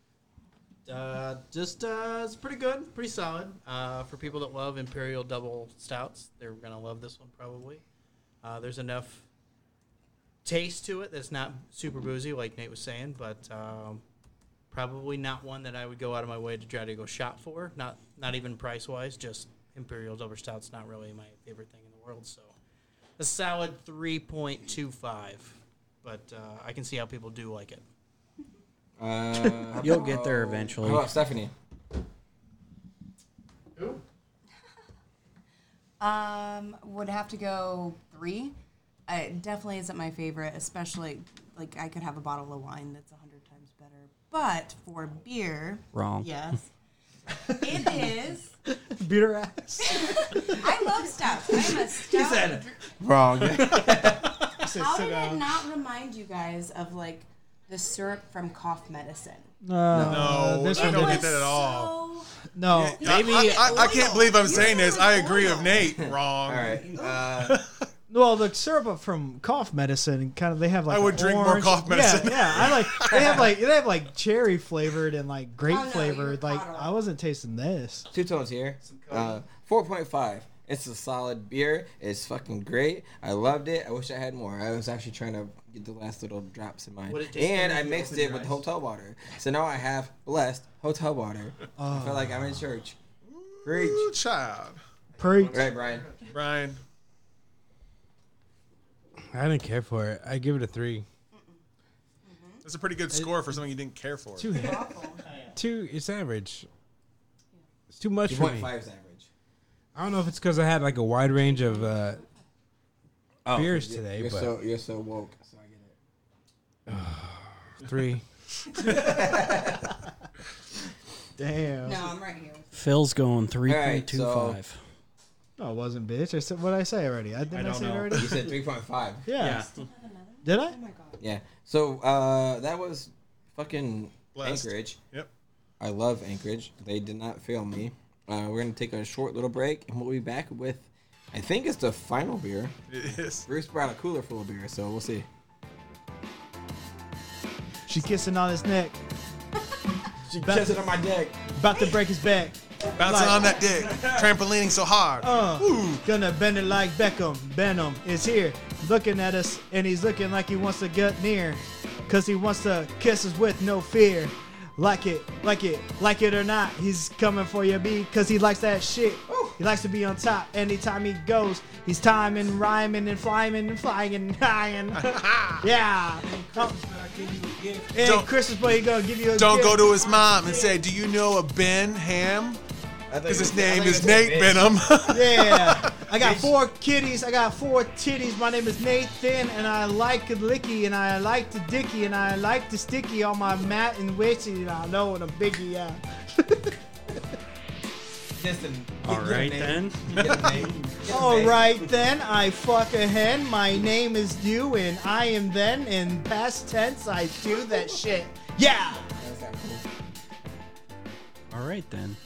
Uh, just uh, it's pretty good, pretty solid. Uh, for people that love imperial double stouts, they're gonna love this one probably. Uh, there's enough taste to it that's not super boozy, like Nate was saying, but um, probably not one that I would go out of my way to try to go shop for. Not not even price wise, just imperial double stouts. Not really my favorite thing in the world, so a solid three point two five. But uh, I can see how people do like it. Uh, You'll get there eventually. How about Stephanie? Um, would have to go three. Uh, It definitely isn't my favorite, especially like I could have a bottle of wine that's a hundred times better. But for beer, Wrong. Yes, it is. Beat her ass. I love stout. I'm a stout. Wrong. How did it not remind you guys of like the syrup from cough medicine? No, this I one don't didn't. get that at all. No. Maybe I, I, I can't believe I'm saying this. I agree with Nate. Wrong. All right. Uh, Well, the syrup up from cough medicine, kind of they have like I would an drink more orange- cough medicine. Yeah, yeah, I like they have like they have like cherry flavored and like grape Oh, no, you flavored. Like I wasn't tasting this. Two tones here. Uh, 4.5. It's a solid beer. It's fucking great. I loved it. I wish I had more. I was actually trying to get the last little drops in mine. Would it taste And better I if you mixed opened it your with eyes? hotel water. So now I have blessed hotel water. I feel like I'm in church. Preach. Ooh, child. Preach. Right, Brian. Brian. I didn't care for it. I give it a three. That's a pretty good score for something you didn't care for. Too Two. It's average. It's too much for me. 2.5 is average. I don't know if it's because I had like a wide range of uh, Oh. beers today, You're but Oh, so, you're so woke. So I get it. three. Damn. No, I'm right here. Phil's going three point Alright, two so- five. No, I wasn't, bitch. I said what I say already. I didn't I, don't say it know. already. You said 3.5. Yeah. Yeah. Did Oh I? Yeah. So uh, that was fucking Blessed. Anchorage. Yep. I love Anchorage. They did not fail me. Uh, we're gonna take a short little break, and we'll be back with, I think it's the final beer. It is. Bruce brought a cooler full of beer, so we'll see. She kissing on his neck, She Best- kissed it on my dick. about to break his back. Bouncing Like- on that dick. Trampolining so hard. Uh, gonna bend it like Beckham. Benham is here, looking at us, and he's looking like he wants to get near. Cause he wants to kiss us with no fear. Like it, like it, like it or not, he's coming for you, B, cause he likes that shit. He likes to be on top anytime he goes. He's timing, rhyming, and flying, and flying, and dying. yeah. Oh, and Don't- Christmas boy, he gonna give you a Don't gift. go to his mom and say, "Do you know a Ben Ham?" Because his name is Nate Ben. Benham. Yeah. I got four kitties. I got four titties. My name is Nathan, and I like the licky, and I like the dicky, and I like the sticky on my mat and witchy, and I know what a biggie, yeah. Just an, All right then. All right then, I fuck a hen. My name is you, and I am then. In past tense, I do that shit. Yeah. All right then.